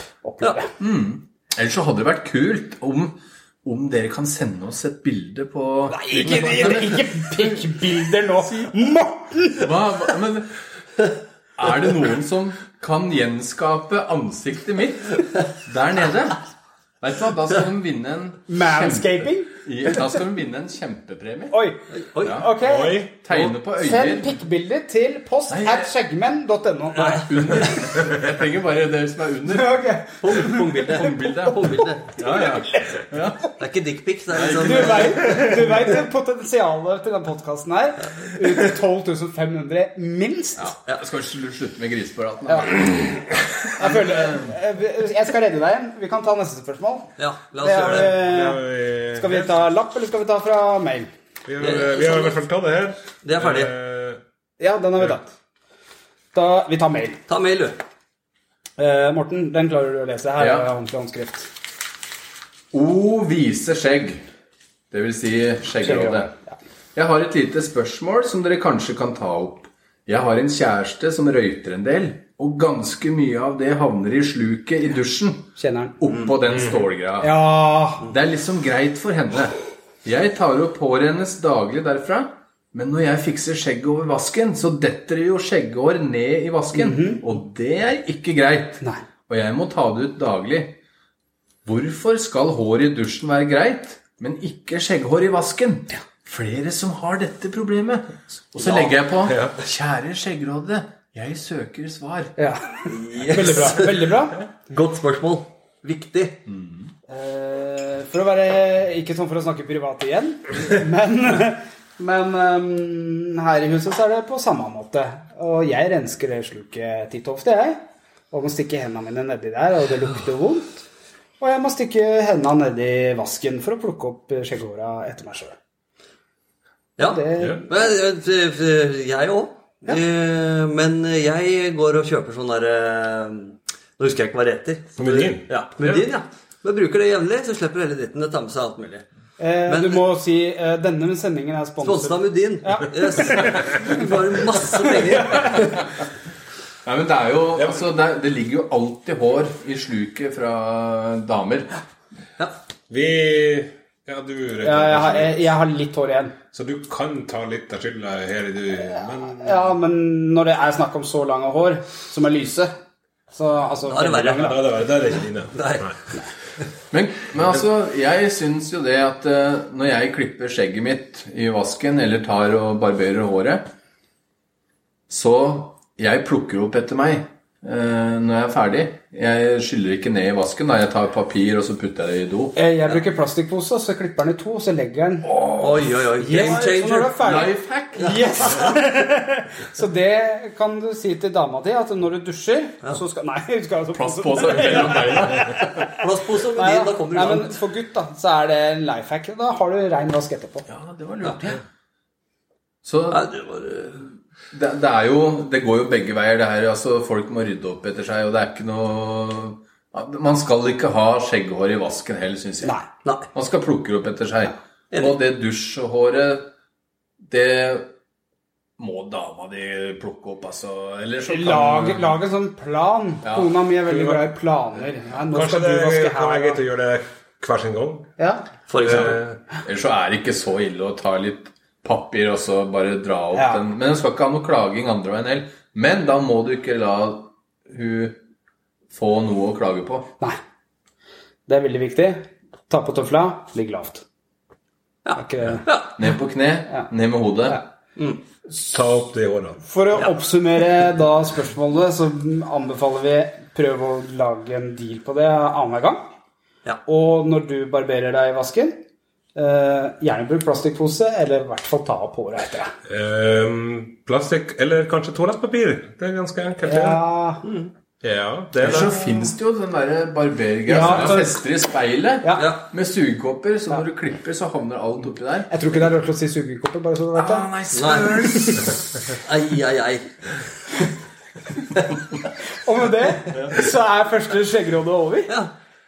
oppleve? Ellers så hadde det vært kult om, om dere kan sende oss et bilde på Ikke, ikke, ikke pikkbilder nå! Morten! hva, hva, Men er det noen som kan gjenskape ansiktet mitt der nede? Vet du hva, Da skal de vinne en Manscaping? Da skal hun vinne en kjempepremie. Oi. Oi. Ok. Oi. Tegne på Send øyer. pikkbilder til post Nei, at skjeggmenn.no. Nei. Under. Jeg trenger bare det som er under. Ok. Pung- Pungbilde. Pungbilde. Pungbilde. Ja, ja. Det er ikke dickpic. Det er Du veit vet, potensialet til den podkasten her. Ut til 12 500 minst. ja. Skal vi slutte med grisepraten? Ja. Jeg, føler, jeg skal redde deg igjen. Vi kan ta neste spørsmål. Ja, la oss gjøre det. er, Ja, skal vi ta lapp, eller skal vi ta fra mail? vi, har, vi har i hvert fall tatt det her. Det er ferdig. Eh, Ja, den har vi tatt. Da, vi tar mail. Ta mail, du. Eh, Morten, den klarer du å lese. Her Ja. er håndskrift. håndskrift. O vise skjegg. Det vil si skjeggråde. Ja. Jeg har et lite spørsmål som dere kanskje kan ta opp. Jeg har en kjæreste som røyter en del, og ganske mye av det havner i sluket i dusjen. Kjenner han. Oppå den stålgreia. Ja Det er liksom greit for henne. Jeg tar opp håret hennes daglig derfra, men når jeg fikser skjegget over vasken, så detter det jo skjegghår ned i vasken. Og det er ikke greit. Nei. Og jeg må ta det ut daglig. Hvorfor skal hår i dusjen være greit, men ikke skjegghår i vasken? Flere som har dette problemet. Og så legger jeg på Kjære skjeggråde, jeg søker svar. ja. Veldig bra. Veldig bra. Godt spørsmål. Viktig. Eh, for å være Ikke sånn for å snakke privat igjen, men, men um, her i huset så er det på samme måte. Og jeg rensker det sluket titt og ofte, jeg. Og må stikke hendene mine nedi der, og det lukter vondt. Og jeg må stikke hendene nedi vasken for å plukke opp skjegghåra etter meg sjøl. Ja. Det, Men, eh, jeg òg. Men jeg går og kjøper sånn derre Nå husker jeg ikke hva det heter. Mudin? Ja, Mudin, ja. Men bruker det jevnlig, så slipper hele dritten. Det tar med seg alt mulig. eh, Men- du må si eh, denne sendingen er Sponset av sponset Ja. Yes. Du får masse penger. Nei, men det er jo altså, det, er- det ligger jo alltid hår i sluket fra damer. Ja. vi Ja, du Ja, jeg, har, jeg, jeg har litt hår igjen. Så du kan ta litt av skylda her, du. Men Ja, men når det er snakk om så lange hår som er lyse så, altså, Da er det verre. da er det, da er det ikke dine. Nei. Men, men altså, jeg syns jo det at eh, når jeg klipper skjegget mitt i vasken, eller tar og barberer håret, så jeg plukker opp etter meg når jeg er ferdig. Jeg skyller ikke ned i vasken. da Jeg tar papir, og så putter jeg det i do. Jeg, jeg bruker plastikkpose, så klipper den i to, så legger den Oi, oi, oi. Game changer. er Life hack! Yes! så det kan du si til dama di, at når du dusjer, så skal Nei, du skal altså Plastpose mellom beina. Plastpose med din, da, kommer du nei, men for gutt da, så er det en life hack. Da har du rein vask etterpå. Ja, det var lurt. Så Nei, det var eh, det, det er jo Det går jo begge veier, det her. Altså, folk må rydde opp etter seg, og det er ikke noe Man skal ikke ha skjegghår i vasken heller, syns jeg. Nei. Nei. Man skal plukke opp etter seg. Enig. Og det dusjhåret, det må dama di plukke opp, altså. Eller så kan Lag, lag en sånn plan. Ja. Kona mi er veldig glad i planer. Ja, nå Kanskje skal det du vaske det, være greit her. å gjøre det hver sin gang. Ja. For eksempel. Eh, Ellers så er det ikke så ille å ta litt papir og så bare dra opp Ja. den. Men hun skal ikke ha noe klaging andre veien heller. Men da må du ikke la hun få noe å klage på. Nei. Det er veldig viktig. Ta på tøfla, ligg lavt. Ja. Ikke ja. Ned på kne, ned med hodet. ta opp de håret For å oppsummere da spørsmålet, så anbefaler vi prøve å lage en deal på det annenhver gang. Ja. Og når du barberer deg i vasken, eh, gjerne bruk plastikkpose, eller i hvert fall ta opp håret etter deg. Uh, plastikk eller kanskje toalettpapir. Det er ganske enkelt. det. Ja, Ja, det er Ellers så fins det jo den derre barbergreia Ja, som fester i speilet Ja. Ja. med sugekopper. Så når du klipper, så havner alt oppi der. jeg tror ikke det er lov til å si sugekopper, bare så du vet det. Ah, nei, Nei. Ai, ai, ai. Og med det så er første skjeggrådet over. Ja.